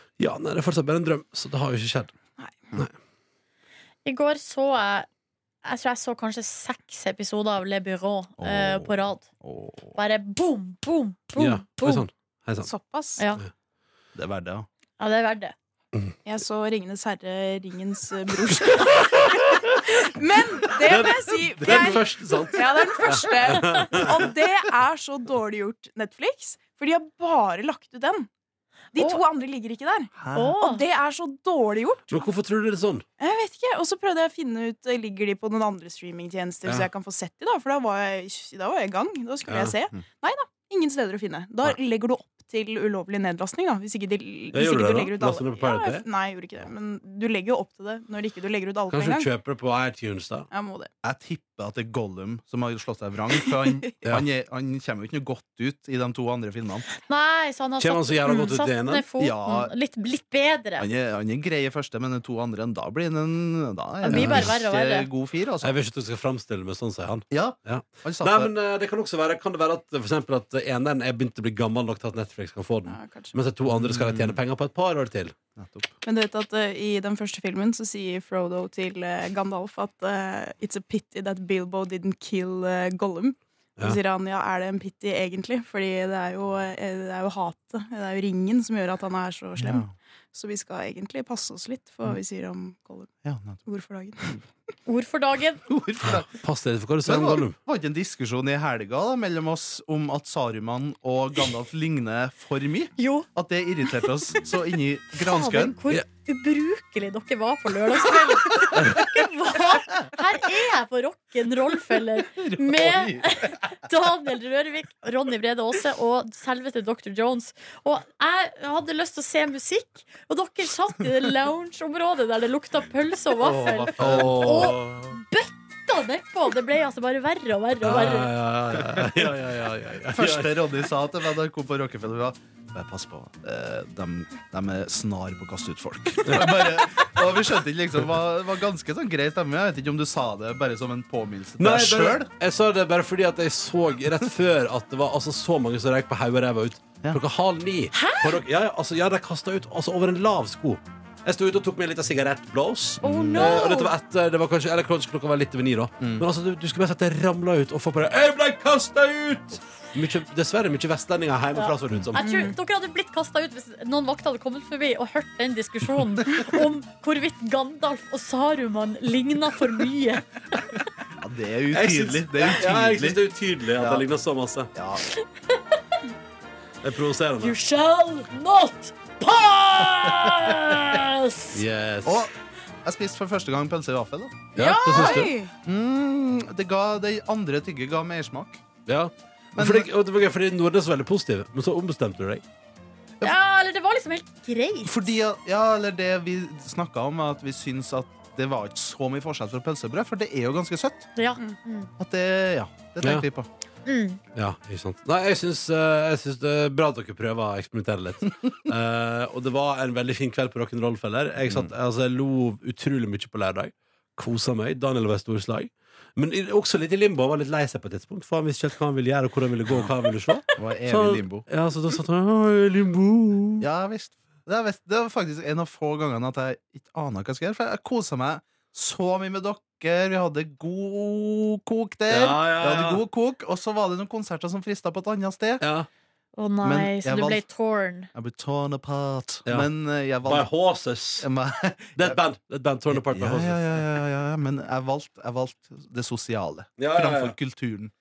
Ja, nei, det er fortsatt bare en drøm, så det har jo ikke skjedd. I går så jeg Jeg tror jeg så kanskje seks episoder av Le Bureau eh, Åh. på rad. Bare boom, boom, boom. Ja, oi boom. sann. Hei sann. Såpass. Ja. Det er verdt det, ja. Ja, det er verdt det. Jeg så Ringenes herre, Ringens eh, brorskap. Men det må jeg si. for Det er jeg- den første, sant? Ja, det er den første. Og det er så dårlig gjort, Netflix, for de har bare lagt ut den. De to Å. andre ligger ikke der. Hæ? Åh, Ah. Og det er så dårlig gjort. Men hvorfor tror du det er sånn? Jeg vet ikke, Og så prøvde jeg å finne ut eh, Ligger de på noen andre streamingtjenester, Ja. så jeg kan få sett de da, for da var jeg, da var jeg i gang. Da skulle Ja. jeg se. Mm. Nei da, ingen steder å finne. Da legger du opp til ulovlig nedlastning, da. Hvis ikke, de, hvis gjorde det ikke du da. legger ut Lastet det alle. på Pirate jeg- Bay? nei, jeg gjorde ikke det. Men du legger jo opp til det når ikke du legger ut alle på en Kanskje gang. du kjøper det på iTunes, da? Jeg må det. Jeg tipper at det er Gollum som har slått seg vrang. For han, Ja. han, er, han kommer jo ikke noe godt ut i de to andre filmene. Nei, så han har Kjem han satt, så jævla godt ut i Altså, mm, satt enen? ned foten. Ja. Litt, litt bedre. Han er, han er grei i første, men de to andre da blir han en da er Det blir han bare verre og ikke verre. god fyr. Altså. Jeg vil ikke at du skal framstille meg sånn, sier han. Ja, Ja. Nei, han satte men eh, det Kan også være Kan det være at eh, for eksempel at eh, eneren er begynt å bli gammel nok til at Netflix kan få den, Ja, kanskje. mens de to andre skal de tjene penger på et par år til? Nettopp. Men du vet at eh, i den første filmen så sier Frodo til eh, Gandalf at eh, It's a pity that Bilbo didn't kill eh, Gollum. Så Ja. sier han ja, er det en pity egentlig? Fordi det er jo, eh, det er jo hatet, det er jo ringen som gjør at han er så slem. Så vi skal egentlig passe oss litt for hva vi sier om Gollum. Ja, nettopp. Ord for dagen. Ord for dagen. Hvorfor det? Pass deg for hva du sier Men om var, Gollum. var ikke en diskusjon i helga da, mellom oss om at Saruman og Gandalf ligner for mye? Jo, At det irriterte oss så inni faen, granskauen? hvor Ja. ubrukelig dere var på lørdagskvelden. Dere var- Her er jeg på rock'n'roll-feller med Oi. Daniel Rørvik, Ronny Brede Aase og selveste Dr. Jones. Og jeg hadde lyst til å se musikk, og dere satt i det loungeområdet der det lukta pølse og vaffel. Å, Åh. Da nedpå. Det ble altså bare verre og verre Ja, og verre. ja, ja, ja, ja, ja, ja, ja. Første Ronny sa til meg da han kom på Rockefeller, var bare pass på. eh, dem- dem er snar på å kaste ut folk. Og jeg bare, og vi skjønte ikke liksom, hva- Det var ganske sånn grei stemme. Jeg vet ikke om du sa det bare som en påminnelse til Nei, deg bare, sjøl. jeg sa det bare fordi at jeg så rett før at det var altså, så mange som røyk på hodet og ræva ut. Ja. Klokka halv ni. På dere- Ja, ja, altså, ja, de kasta ut altså, over en lav sko. Jeg sto ute og tok meg en liten sigarettblås. Oh no! Eh, og dette var etter, det var kanskje, eller kanskje klokka var litt over ni, da. Mm. Men altså, du, du skulle bare sett det ramla ut, og folk bare 'Jeg ble kasta ut!' Mye, dessverre mye vestlendinger hjemmefra, så det ut som. Jeg tror Dere hadde blitt kasta ut hvis noen vakter hadde kommet forbi og hørt den diskusjonen om hvorvidt Gandalf og Saruman ligna for mye. Ja, det er Jeg syns- utydelig. Det er Ja, jeg syns utydelig. det er utydelig at Ja. det ligner så masse. Ja, Det er provoserende. You shall not pass! Yes. Og jeg spiste for første gang pølse i vaffel. da. Ja, hva syns du? Mm, det, ga, det andre tygget ga mersmak. Ja. Men- fordi, og det var gøy, fordi Nordnes var veldig positiv, men så ombestemte du deg. Ja, eller det var liksom helt greit. Fordi, ja, eller det vi snakka om, var at vi syns at det var ikke så mye forskjell fra pølsebrød, for det er jo ganske søtt. Ja. Mm. Mm. At det, ja, det tenkte Ja. vi på. Mm. Ja, ikke sant Nei, jeg syns, eh, jeg syns det er bra at dere prøver å eksperimentere litt. Eh, og det var en veldig fin kveld på rock'n'roll-feller. Jeg, satt- altså, jeg lo utrolig mye på lørdag. Kosa meg. Daniel var i storslag. Men i- også litt i limbo. Han var litt lei seg på et tidspunkt. For han visste ikke helt hva han ville gjøre, og hvor han ville gå, og hva han ville se. Det var Så- evig limbo. Ja, så da satt han «Åh, limbo. Ja visst. Det, er visst. det var faktisk en av få gangene at jeg ikke aner hva jeg skal gjøre. For jeg kosa meg så mye med dere. Vi hadde god kok Ja, der. ja, Vi ja. hadde god kok Og så var det noen konserter som frista på et annet sted. Ja. Å nei, Men så jeg du ble valg- torn. Jeg ble torn apart. Ja. Men eh, jeg By valgte horses. Jeg må- Det er et band. Det er et band Torn apart by ja, horses. ja, ja, ja, ja, ja. Men jeg valgte jeg valgte det sosiale Ja, ja, ja. framfor kulturen.